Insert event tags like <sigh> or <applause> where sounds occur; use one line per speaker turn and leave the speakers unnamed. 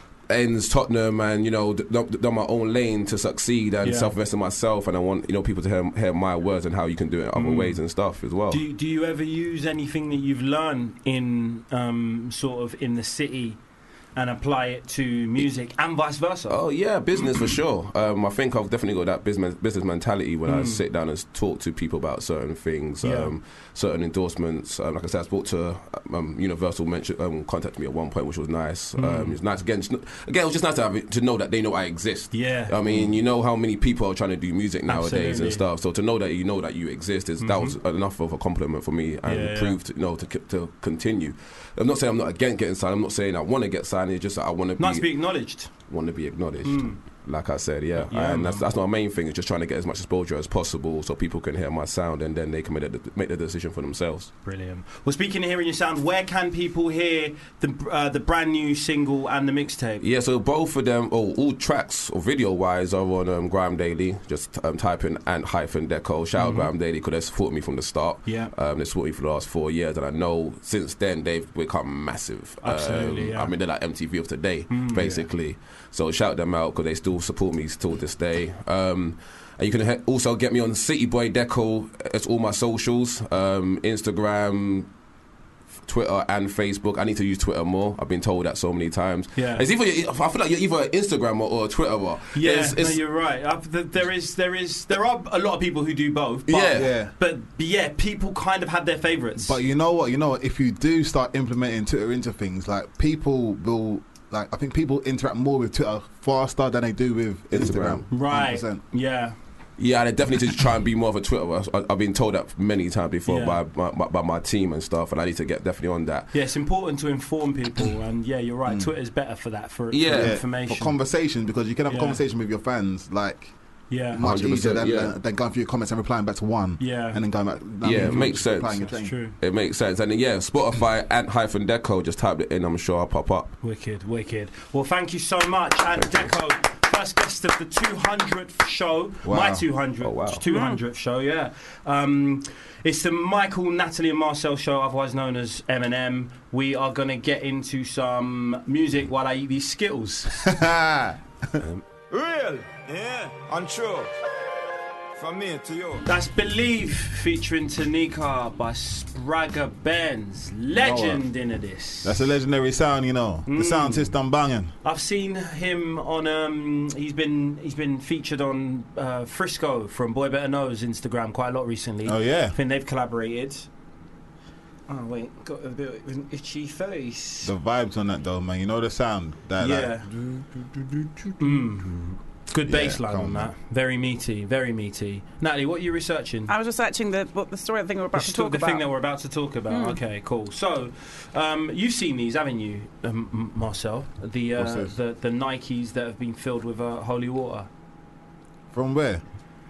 ends Tottenham and you know d- d- done my own lane to succeed and
Yeah.
self-invest in myself and I want you know people to hear, hear my words and how you can do it other ways and stuff as well.
Do you, do you ever use anything that you've learned in um, sort of in the city and apply it to music and vice versa?
Oh yeah, business for sure. Um, I think I've definitely got that business business mentality when I sit down and s- talk to people about certain things,
Hmm. Yeah.
um, certain endorsements. Um, like I said, I spoke to um, Universal. Mentioned, um, contacted me at one point, which was nice.
Hmm.
Um, it's nice again. It's, n- again, it was just nice to have it, to know that they know I exist.
Yeah.
I mean, you know how many people are trying to do music nowadays
Absolutely. Mm-hmm.
and stuff. So to know that you know that you exist is that was enough of a compliment for me and
Yeah, yeah.
proved you know to c- to continue. I'm not saying I'm not against getting signed. I'm not saying I want to get signed. It's just that I want to
nice to
be
be acknowledged.
want to be acknowledged. Like I said, yeah,
Hmm. Yeah,
and that's,
man.
that's my main thing is just trying to get as much exposure as possible so people can hear my sound and then they can make the, make the decision for themselves.
Brilliant. Well, speaking of hearing your sound, where can people hear the uh, the brand new single and the mixtape?
Yeah, so both of them, oh, all tracks or video wise are on um, Grime Daily. Just um, type in and hyphen Deco. Shout out Grime Daily because they supported me from the start.
Mm-hmm. Yeah.
um, they supported me for the last four years, and I know since then they've become massive.
Absolutely,
Um,
yeah. Mm,
I mean, they're like MTV of today, basically. So shout them out because they still support me till this day. Um, and you can he- also get me on City Boy Deco. It's all my socials, um, Instagram. Twitter and Facebook. I need to use Twitter more. I've been told that so many times.
Yeah.
It's either I feel like you're either an Instagram or, or a Twitter. Or.
Yeah,
It's-
no,
it's-
you're right. Uh, th- there is, there is, there are a lot of people who do both. But,
Yeah.
Yeah.
But yeah, people kind of have their favourites.
But you know what? You know what? If you do start implementing Twitter into things, like people will, like I think people interact more with Twitter faster than they do with Instagram.
Instagram.
right?
100%.
Yeah.
Yeah, and I definitely just try and be more of a Twitterer. I, I've been told that many times before
Yeah.
by, by by my team and stuff, and I need to get definitely on that.
Yeah, it's important to inform people, and yeah, you're right. Twitter's better for that, for, for
Yeah. Yeah.
information.
Mm. For conversation, because you can have
Yeah.
a conversation with your fans, like
yeah,
much
100%,
easier than,
yeah.
than, than going through your comments and replying back to one.
Yeah.
And then going back. I
Yeah, it
mean,
makes
replying
sense.
your
that's
thing.
true.
It makes sense, and then, yeah, Spotify and hyphen Deco. Just type it in. I'm sure I'll pop up.
Wicked, wicked. Well, thank you so much, and Deco, for first guest of the 200th show.
Wow.
My 200th,
Oh, wow.
200th show, yeah. Um, it's the Michael, Natalie, and Marcel show, otherwise known as M&M. We are going to get into some music while I eat these Skittles.
<laughs>
Real, yeah, and true. From me to you.
That's Believe featuring Tanika by Spraga Benz. Legend in of this.
That's a legendary sound, you know. The sound
Mm.
system banging.
I've seen him on. Um, he's been he's been featured on uh, Frisco from Boy Better Knows Instagram quite a lot recently.
Oh,
I
yeah.
think they've collaborated. Oh wait, got a bit of an itchy face.
The vibes on that though, man. You know the sound. That, like,
yeah. Mm. Good
Yeah,
bass line
come
on
on.
that. Very meaty. Very meaty. Natalie, what are you researching?
I was researching the what the story thing we're about
It's
to
still
talk
the
about. Hmm.
thing that we're about to talk about. Okay, cool. So, um, you've seen these, haven't you, um, M- Marcel? The, uh,
What's this?
the the Nikes that have been filled with uh, holy water.
From where?